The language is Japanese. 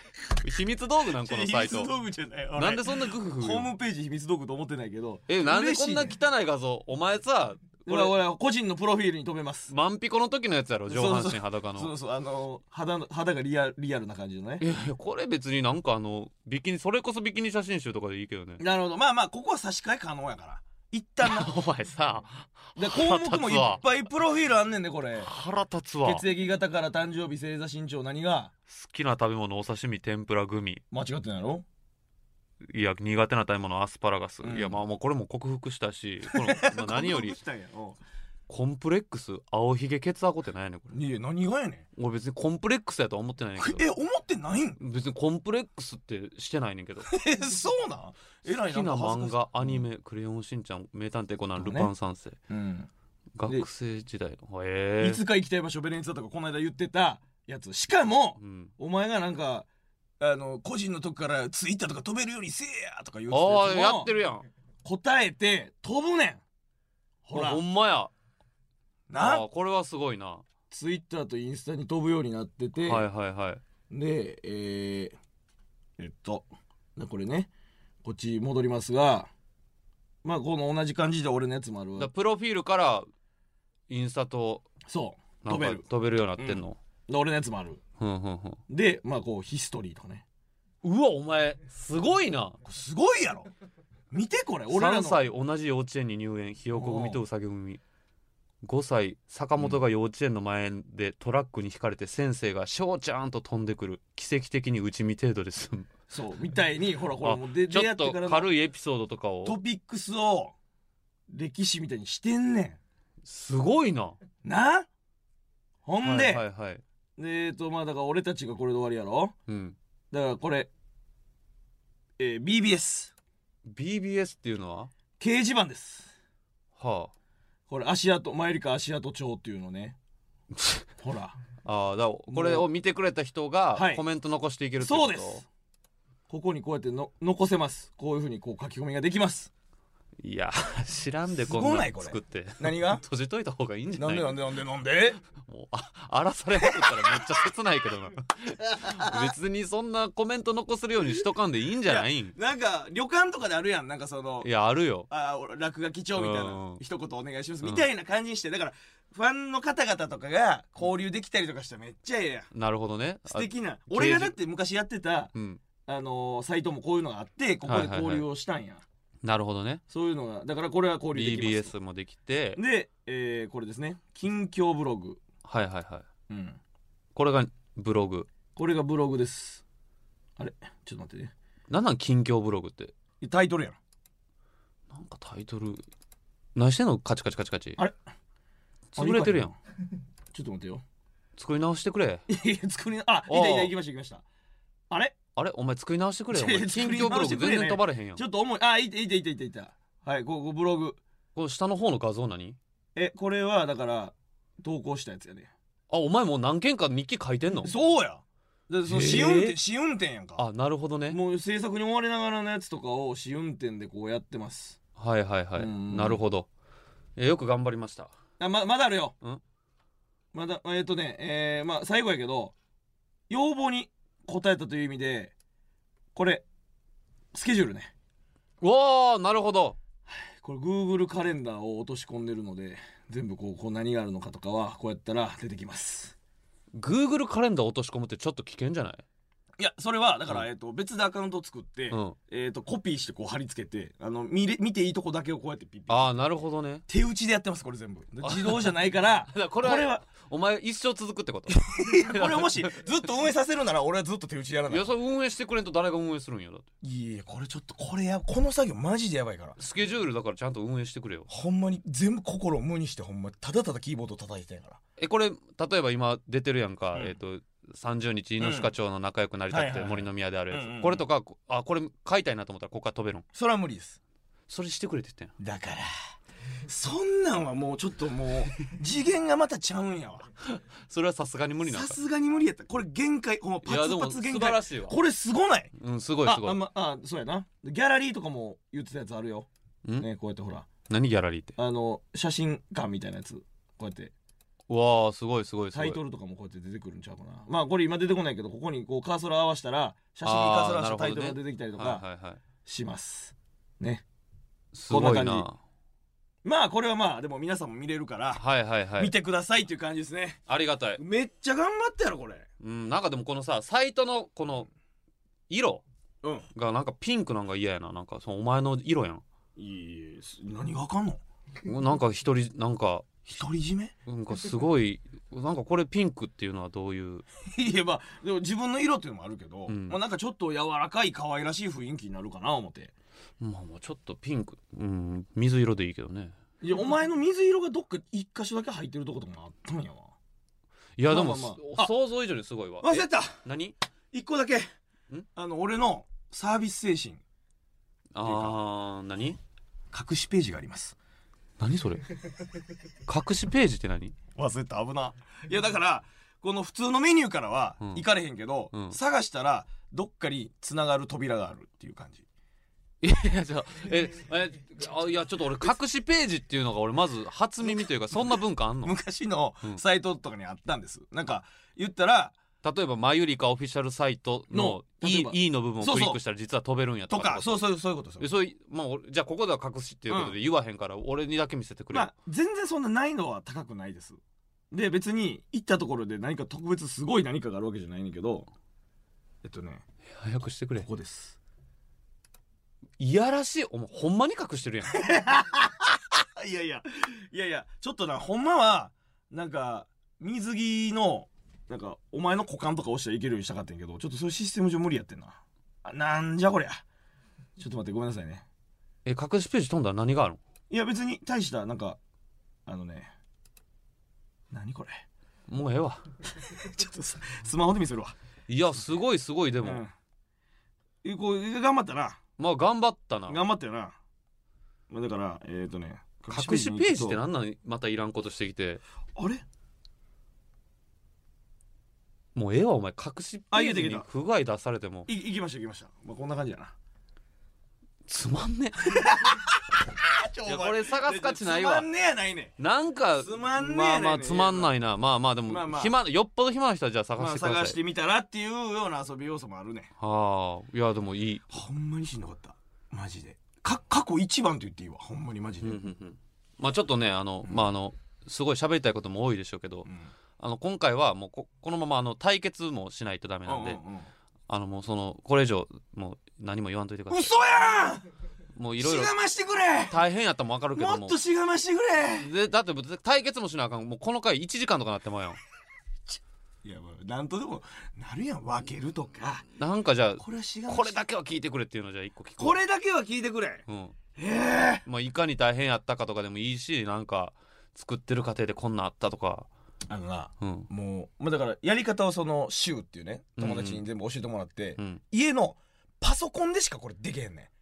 秘密道具なんこのサイ秘密道ト。具じゃ ない俺なんでそんなグーフフフホームページ秘密道具と思ってないけどえ、なんでこんなこ汚い画像お前さ、これ、れ俺個人のプロフィールに飛べます万ピコの時のやつやろ上半そう身そう裸そのう。そうあの肌の肌がリアリアルな感じのねいやいや、これ別になんかあの、ビキニ、それこそビキニ写真集とかでいいけど ね。なるほどまあまあここは差し替え可能やから一旦な お前さ、で項目もいっぱいプロフィールあんねんねこれ 腹立つわ。血液型から誕生日星座身長何が好きな食べ物お刺身天ぷらグミ間違ってないやろいや苦手な食べ物アスパラガス、うんいやまあもうこれも克服したしこの、まあ、何より こんなことしたんやおコンプレックス青ひげケツアコってないねんこれいや何がやねん俺別にコンプレックスやとは思ってないねんけどえ思ってないん別にコンプレックスってしてないねんけど好 えそうなん えらきいんかな恥漫ずか画しいアニメ「クレヨンしんちゃん」「名探偵コナン」「ねルパン三世」うん学生時代のへえいつか行きたい場所ベレンツァとかこの間言ってたやつしかもうん、お前がなんかあの個人のとこからツイッターとか飛べるようにせえやとか言ってああたややつもってるやん答えて飛ぶねんほほらほんまやあなーこれはすごいなはツイッターとインスタに飛ぶようになってて、いはいはいでえーえっとなこれねこっち戻りますがまあこの同じ感じで俺のやつもあるだからプロフィールからインスタとそうなん飛かべる飛べるようになってんの、で俺のやつもあるふんふんふんでまあこうヒストリーとかねうわお前すごいなこれすごいやろ見てこれ俺らの3歳同じ幼稚園に入園ひよこ組とうさぎ組5歳坂本が幼稚園の前でトラックにひかれて先生が「しょうちゃん」と飛んでくる奇跡的にうちみ程度ですそうみたいにほらほらあもうでち出ょ会っってとからの軽いエピソードとかをトピックスを歴史みたいにしてんねすごいなんなほんで、はいはいはいでえっとまあだから俺たちがこれで終わりやろうんだからこれ、えー BBS BBS っていうのは掲示板ですはこれ足跡マユリカ足跡帳っていう のねほらああーだからこれを見てくれた人がはいコメント残していけるってことそうですここにこうやっての残せますこういうふうにこう書き込みができますいや 知らんですこごんなないこんれ作って何が 閉じといた方がいいんじゃななんいでなんでなんでなんでもうあ荒らされまくったらめっちゃ切ないけどな別にそんな コメント残せるようにしとかんでいいんじゃないんなんか旅館とかであるやんなんかそのいやあるよあー落書き帳みたいうんな一言お願いしますうんみたいな感じにしてだからファンの方々とかが交流できたりとかしたらめっちゃええやんなるほどねあ素敵な示俺がだって昔やってたうんあのーサイトもこういうのがあってここで交流をしたんやなるほどねそういうのがだからこれは交流できます BBS もできてで、えーこれですね近況ブログ、はいはいはいうん、これがブログこれがブログですあれちょっと待ってねなんなん近況ブログってタイトルやろなんかタイトル何してんのカチカチカチカチあれ潰れてるやあんいいかちょっと待っ てよ作り直してくれいや作りなあいたいた行きました行きましたあれあれお前作り直してくれよおい前や近作り況ブロ直グして全くれね然飛ばれへんやんちょっと重いあいたいたいたいたいたはいここブログこの下の方の画像何えこれはだから投稿したやつやねあお前もう何件か日記書いてんのそうやでそのへえ試運転試運転やんかあなるほどねもう制作に追われながらのやつとかを試運転でこうやってますはいはいはういんなるほどいやよく頑張りましたあままだあるよんまだえっ、とねえー、まあ最後やけど要望に応えたという意味でこれスケジュールねうわあなるほどこれ Google カレンダーを落とし込んでるので全部こうこう何があるのかとかはこうやったら出てきます Google カレンダー落とし込むってちょっと危険じゃないいやそれはだから、うんえー、と別でアカウントを作って、うんえー、とコピーしてこう貼り付けてあの見れ見ていいとこだけをこうやってピッピッああなるほどね手打ちでやってますこれ全 部自動じゃないからだからこれは これはお前一生続くってことこれをもし ずっと運営させるなら俺はずっと手打ちでやらないいやそれ運営してくれんと誰が運営するんやだっていやいやこれちょっとこれやこの作業マジでやばいからスケジュールだからちゃんと運営してくれよほんまに全部心を無にしてほんまただただキーボード叩いてんからえこれ例えば今出てるやんか、うんえっ、と30日猪鹿町の仲良くなりたうんくはいてはい森の宮であるやつ、うんうんうんこれとかこあこれ買いたいなと思ったらここから飛べるんそれは無理ですそれしてくれって言っだからそんなんはもうちょっともう 次元がまたちゃうんやわたんやそれはさすがに無理なんさかすがに無理やったこれ限界ほんまいやパでツもパ素ツ限晴界らしいわこれすごないうんすごいあすごあ,、いまあそうやなギャラリーとかも言ってたやつあるよんねこうやってほら何ギャラリーってあの写真館みたいなやつこうやってうわあすごいすごいすごタいイトルとかもこうやって出てくるんちゃうかなまあこれ今出てこないけどここにこうカーソル合わせたら写真にカーソル合わせたあーなタるイほどトねルが出てきたりとはかいはいはいします、ねすごいこなんな感まあこれはまあでも皆さんも見れるからはいはいは見いてくださいっていう感じですね、ありがたいめっちゃ頑張ったやろこれうんなんかでもこのさサイトのこの色うんがなんかピンクなんか嫌やななんかそのお前の色やんいいえす何があかんのなんか一人なんか独り占め なんかすごいなんかこれピンクっていうのはどういういやまあでも自分の色っていうのもあるけど、うんまあなんかちょっと柔らかい可愛らしい雰囲気になるかな思ってまあまあちょっとピンクうん水色でいいけどねいやお前の水色がどっか一箇所だけ入ってるとことかもあったんやわいやでも、まあまあまあそ想像以上にすごいわ忘えれた何一個だけあの俺のサービス精神あー何隠しページがあります何それ隠しページって何忘れた危ないやだからこの普通のメニューからはうん行かれへんけど、うん探したらどっかに繋がる扉があるっていう感じいやいやじゃあええあいやちょっと俺隠しページっていうのが俺まず初耳 というかそんな文化あんの昔のうんサイトとかにあったんです、なんか言ったら例えばマユリカオフィシャルサイトのの E 例えば E の部分をクリックしたら実は飛べるんやととかかそううそうそういうことですよえそういまあ俺じゃあここでは隠しっていうことで言わへんから俺にだけ見せてくれまる、あ全然そんなないのは高くないですで別に行ったところで何か特別すごい何かがあるわけじゃないねんだけどえっとね早くしてくれここですいやらしいお前ほんまに隠してる やんあいやいやいやいやちょっとなほんまはなんか水着のなんかお前の股間とか押したらいけるようにしたかったんやけどちょっとそういうシステム上無理やってんなあなんじゃこりゃちょっと待ってごめんなさいねえ隠しページ飛んだら何があるのいや別に大したなんかあのね何これ もうええわちょっとススマホで見せるわいやすごいすごいででも、うん、こう頑張ったなまあ頑張ったな頑張ったよなまあだからえっ、とね隠しページってななんなんまたいらんことしてきてあれもうええわお前隠しペあー言うてジきにた不具合出されてもい行きました行きましたまあこんな感じやなつまんねちょいやこれ探す価値ないつまわんねやないねんなんかつまんねえまあまなあいねつまんないなまあまあでも、まあまあ暇よっぽど暇な人はじゃあ探ましあてください、探してみたらっていうような遊び要素もあるねんはあいやでもいいほんまにしんどかったマジでか過去一番と言っていいわほんまにマジで、まあちょっとねあの、まああのすごい喋りたいことも多いでしょうけど、あの今回はもうここのままあの対決もしないとダメなんで、あのもうそのこれ以上もう何も言わんといてください嘘やんもういろいしろがましてくれ大変やったらも分かるけどももっとしがましてくれでだって対決もしなあかんもうこの回1時間とかなってまうやんいやもうなんとでもなるやん分けるとかなんかじゃあこれはしがましこれだけは聞いてくれっていうのじゃあ1個聞こうこれだけは聞いてくれうんまあ、いかに大変やったかとかでもいいしなんか作ってる過程でこんなんあったとかあのなうんもう、まあ、だからやり方をそのシューっていうね友達に全部教えてもらって、うん家のパソコンでしかこれできへんねん